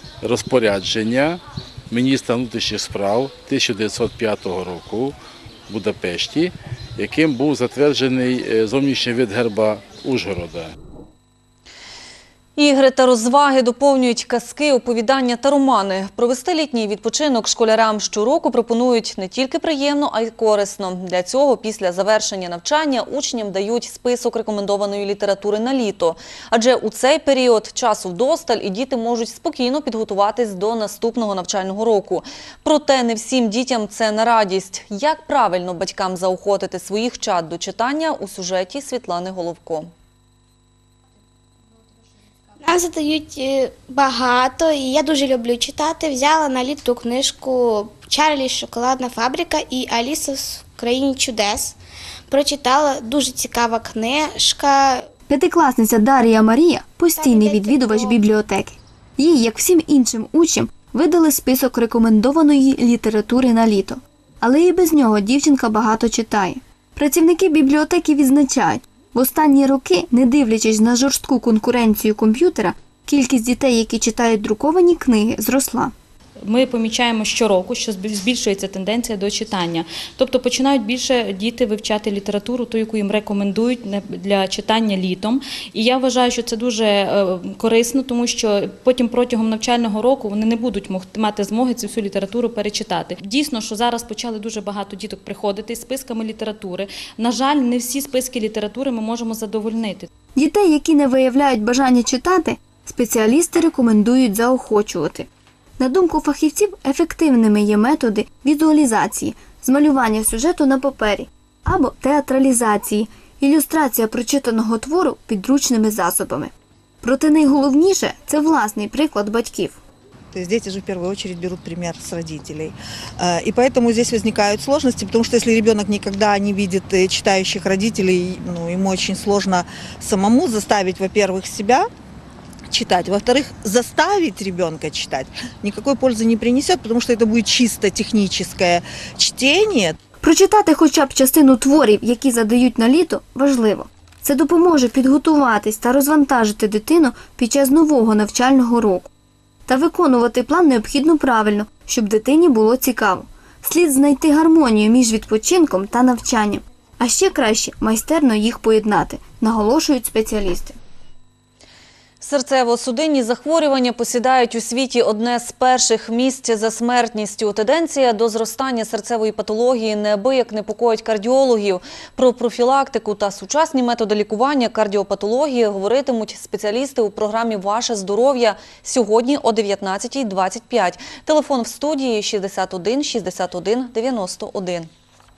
розпорядження міністра внутрішніх справ 1905 року Будапешті, яким був затверджений е, зовнішній вид герба Ужгорода. Ігри та розваги доповнюють казки, оповідання та романи. Провести літній відпочинок школярам щороку пропонують не тільки приємно, а й корисно. Для цього після завершення навчання учням дають список рекомендованої літератури на літо. Адже у цей період часу вдосталь і діти можуть спокійно підготуватись до наступного навчального року. Проте не всім дітям це на радість. Як правильно батькам заохотити своїх чад до читання у сюжеті Світлани Головко. Задають е, багато, і я дуже люблю читати. Взяла на літо книжку Чарлі Шоколадна фабрика і Аліса в країні чудес. Прочитала дуже цікава книжка. П'ятикласниця Дарія Марія постійний відвідувач бібліотеки. Їй, як всім іншим учням, видали список рекомендованої літератури на літо. Але і без нього дівчинка багато читає. Працівники бібліотеки відзначають, в останні роки, не дивлячись на жорстку конкуренцію комп'ютера, кількість дітей, які читають друковані книги, зросла. Ми помічаємо щороку, що збіль- збільшується тенденція до читання. Тобто починають більше діти вивчати літературу, ту, яку їм рекомендують для читання літом. І я вважаю, що це дуже е, корисно, тому що потім протягом навчального року вони не будуть мати змоги цю всю літературу перечитати. Дійсно, що зараз почали дуже багато діток приходити з списками літератури. На жаль, не всі списки літератури ми можемо задовольнити. Дітей, які не виявляють бажання читати, спеціалісти рекомендують заохочувати. На думку фахівців, ефективними є методи візуалізації, змалювання сюжету на папері або театралізації, ілюстрація прочитаного твору підручними засобами. Проте найголовніше це власний приклад батьків. То есть дети же в первую очередь берут пример с родителей. Э, и поэтому здесь возникают сложности, потому что если ребенок никогда не видит э, читающих родителей, ну, ему очень сложно самому заставить, во-первых, себя читать, во-вторых, заставить ребенка читать никакой пользы не принесет, потому что это будет чисто техническое чтение. Прочитати хоча б частину творів, які задають на літо, важливо. Це допоможе підготуватись та розвантажити дитину під час нового навчального року. Та виконувати план необхідно правильно, щоб дитині було цікаво. Слід знайти гармонію між відпочинком та навчанням. А ще краще майстерно їх поєднати, наголошують спеціалісти. Серцево-судинні захворювання посідають у світі одне з перших місць за смертністю. Тенденція до зростання серцевої патології неабияк непокоїть кардіологів. Про профілактику та сучасні методи лікування кардіопатології говоритимуть спеціалісти у програмі Ваше здоров'я сьогодні о 19.25. Телефон в студії 61 61 91.